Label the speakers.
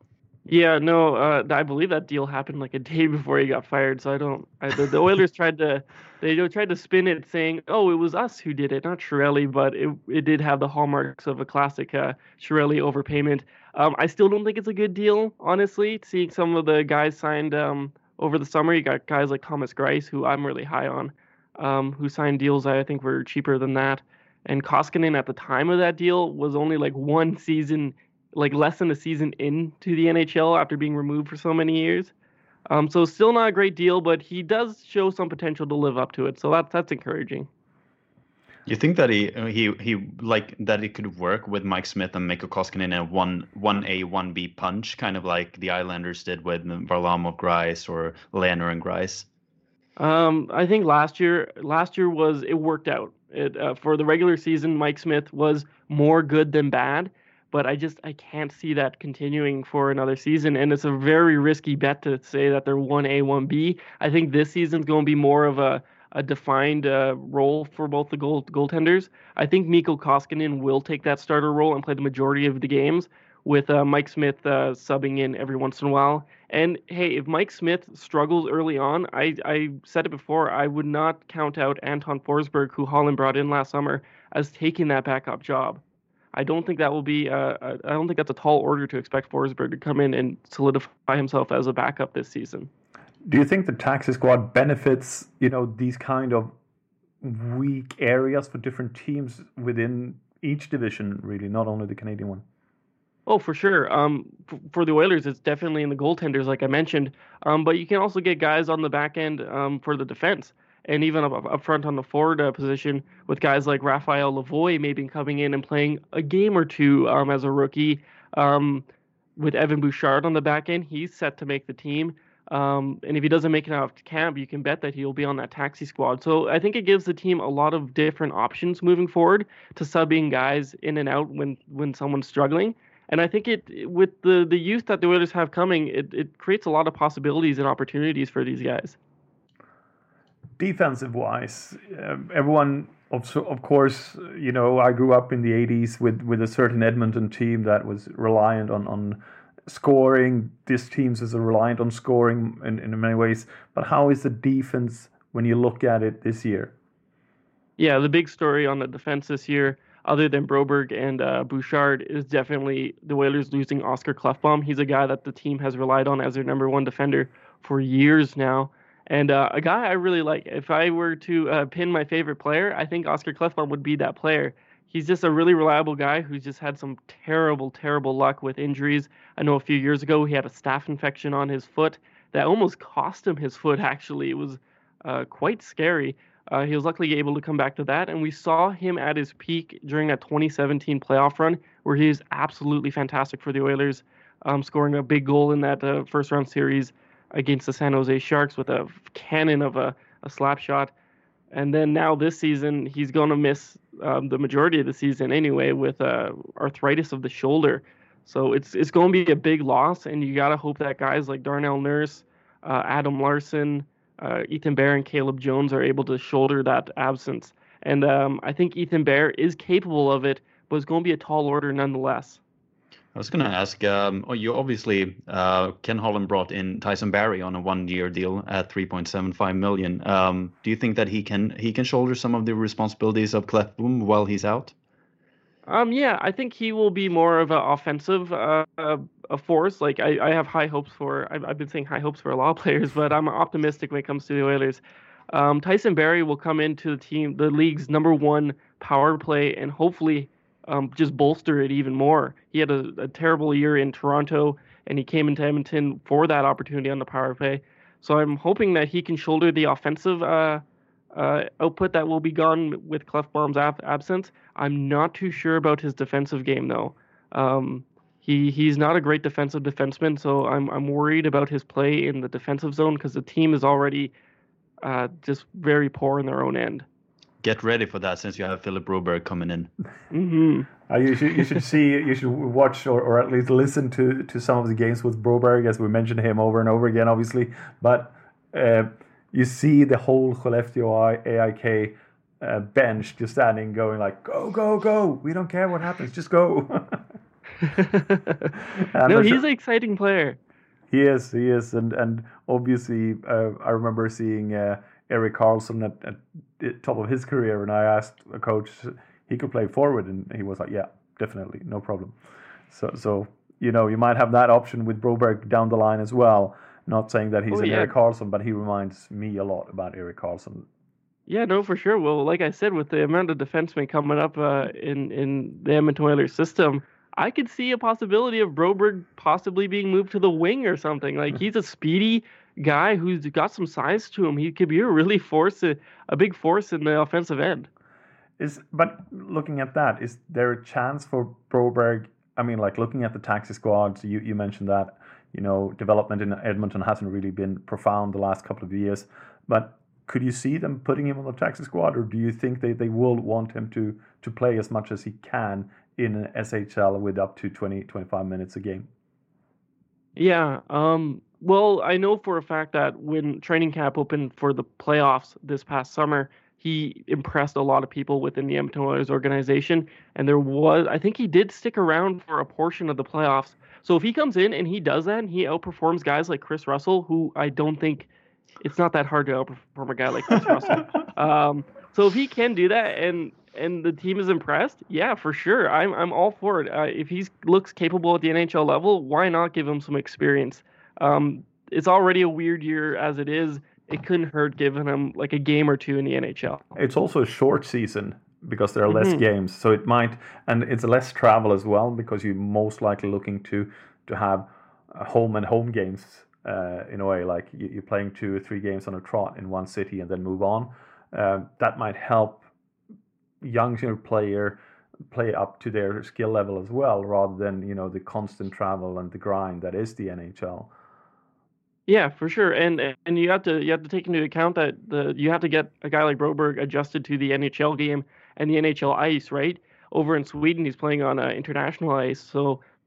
Speaker 1: Yeah, no, uh, I believe that deal happened like a day before he got fired. So I don't. I, the, the Oilers tried to, they tried to spin it saying, "Oh, it was us who did it, not Chiarelli," but it it did have the hallmarks of a classic uh, Chiarelli overpayment. Um, I still don't think it's a good deal, honestly. Seeing some of the guys signed um, over the summer, you got guys like Thomas Greiss, who I'm really high on, um, who signed deals I think were cheaper than that. And Koskinen at the time of that deal was only like one season like less than a season into the NHL after being removed for so many years. Um, so still not a great deal, but he does show some potential to live up to it. So that's that's encouraging.
Speaker 2: You think that he he he like that it could work with Mike Smith and Mikko Koskinen in a one one A one B punch, kind of like the Islanders did with Varlamov Greiss, or Lehner and Greiss.
Speaker 1: Um, I think last year last year was it worked out. It uh, for the regular season, Mike Smith was more good than bad but I just I can't see that continuing for another season. And it's a very risky bet to say that they're one A, one B. I think this season's going to be more of a a defined uh, role for both the goal goaltenders. I think Mikko Koskinen will take that starter role and play the majority of the games, with uh, Mike Smith uh, subbing in every once in a while. And hey, if Mike Smith struggles early on, I, I said it before, I would not count out Anton Forsberg, who Holland brought in last summer, as taking that backup job. I don't think that will be. Uh, I don't think that's a tall order to expect Forsberg to come in and solidify himself as a backup this season.
Speaker 3: Do you think the taxi squad benefits, you know, these kind of weak areas for different teams within each division, really, not only the Canadian one?
Speaker 1: Oh, for sure. Um, for, for the Oilers, it's definitely in the goaltenders, like I mentioned. Um, but you can also get guys on the back end um, for the defense and even up, up front on the forward uh, position with guys like Raphael Lavoie maybe coming in and playing a game or two um, as a rookie. Um, with Evan Bouchard on the back end, he's set to make the team. Um, and if he doesn't make it out of camp, you can bet that he'll be on that taxi squad. So I think it gives the team a lot of different options moving forward to subbing guys in and out when when someone's struggling. And I think it with the the youth that the Oilers have coming, it, it creates a lot of possibilities and opportunities for these guys.
Speaker 3: Defensive wise, uh, everyone of, of course, you know, I grew up in the 80s with, with a certain Edmonton team that was reliant on, on scoring. This team's is reliant on scoring in, in many ways. But how is the defense when you look at it this year?
Speaker 1: Yeah, the big story on the defense this year, other than Broberg and uh, Bouchard, is definitely the Oilers losing Oscar Klefbom. He's a guy that the team has relied on as their number one defender for years now. And uh, a guy I really like. If I were to uh, pin my favorite player, I think Oscar Klefbom would be that player. He's just a really reliable guy who's just had some terrible, terrible luck with injuries. I know a few years ago he had a staph infection on his foot that almost cost him his foot. Actually, it was uh, quite scary. Uh, he was luckily able to come back to that, and we saw him at his peak during that 2017 playoff run, where he was absolutely fantastic for the Oilers, um, scoring a big goal in that uh, first round series against the San Jose Sharks with a cannon of a, a slap shot. And then now this season, he's going to miss um, the majority of the season anyway with uh, arthritis of the shoulder. So it's it's going to be a big loss, and you got to hope that guys like Darnell Nurse, uh, Adam Larsson, uh, Ethan Bear, and Caleb Jones are able to shoulder that absence. And um, I think Ethan Bear is capable of it, but it's going to be a tall order nonetheless.
Speaker 2: I was going to ask. Um, oh, you obviously uh, Ken Holland brought in Tyson Barrie on a one-year deal at 3.75 million. Um, do you think that he can he can shoulder some of the responsibilities of Klefbom while he's out?
Speaker 1: Um, yeah, I think he will be more of an offensive uh, a force. Like I, I have high hopes for. I've, I've been saying high hopes for a lot of players, but I'm optimistic when it comes to the Oilers. Um, Tyson Barrie will come into the team, the league's number one power play, and hopefully um, just bolster it even more. He had a, a, terrible year in Toronto, and he came into Edmonton for that opportunity on the power play. So I'm hoping that he can shoulder the offensive uh, uh, output that will be gone with Klefbom's ab- absence. I'm not too sure about his defensive game though. Um, he he's not a great defensive defenseman, so I'm I'm worried about his play in the defensive zone because the team is already uh, just very poor in their own end
Speaker 2: get ready for that since you have Philip Broberg coming in.
Speaker 1: Mm-hmm.
Speaker 3: Uh, you should you should see you should watch or, or at least listen to to some of the games with Broberg as we mentioned him over and over again, obviously. But uh, you see the whole Skellefteå AIK uh, bench just standing, going like, "Go, go, go! We don't care what happens, just go."
Speaker 1: no, he's an exciting player.
Speaker 3: He is, he is, and and obviously, uh, I remember seeing uh, Karlsson at, at the top of his career, and I asked a coach he could play forward, and he was like, "Yeah, definitely, no problem." So, so you know, you might have that option with Broberg down the line as well. Not saying that he's oh, an yeah. Erik Karlsson, but he reminds me a lot about Erik Karlsson.
Speaker 1: Yeah, no, for sure. Well, like I said, with the amount of defensemen coming up uh, in in the Edmonton Oilers system, I could see a possibility of Broberg possibly being moved to the wing or something. Like he's a speedy guy who's got some size to him. He could be a really force, a, a big force in the offensive end.
Speaker 3: Is but looking at that, is there a chance for Broberg? I mean, like looking at the taxi squads, you, you mentioned that you know development in Edmonton hasn't really been profound the last couple of years, but could you see them putting him on the taxi squad, or do you think they, they will want him to to play as much as he can in an SHL with up to 20 25 minutes a game?
Speaker 1: Yeah, um, well, I know for a fact that when training camp opened for the playoffs this past summer, he impressed a lot of people within the Edmonton Oilers organization. And there was, I think he did stick around for a portion of the playoffs. So if he comes in and he does that, and he outperforms guys like Kris Russell, who I don't think it's not that hard to outperform a guy like Kris Russell. Um, so if he can do that and and the team is impressed, yeah, for sure, I'm I'm all for it. Uh, if he looks capable at the NHL level, why not give him some experience? Um, it's already a weird year as it is. It couldn't hurt giving him like a game or two in the NHL.
Speaker 3: It's also a short season because there are less mm-hmm. games, so it might, and it's less travel as well because you're most likely looking to to have home and home games uh, in a way, like you're playing two or three games on a trot in one city and then move on. Uh, that might help younger player play up to their skill level as well, rather than you know the constant travel and the grind that is the NHL.
Speaker 1: Yeah, for sure, and and you have to you have to take into account that the you have to get a guy like Broberg adjusted to the NHL game and the NHL ice, right? Over in Sweden, he's playing on uh, international ice, so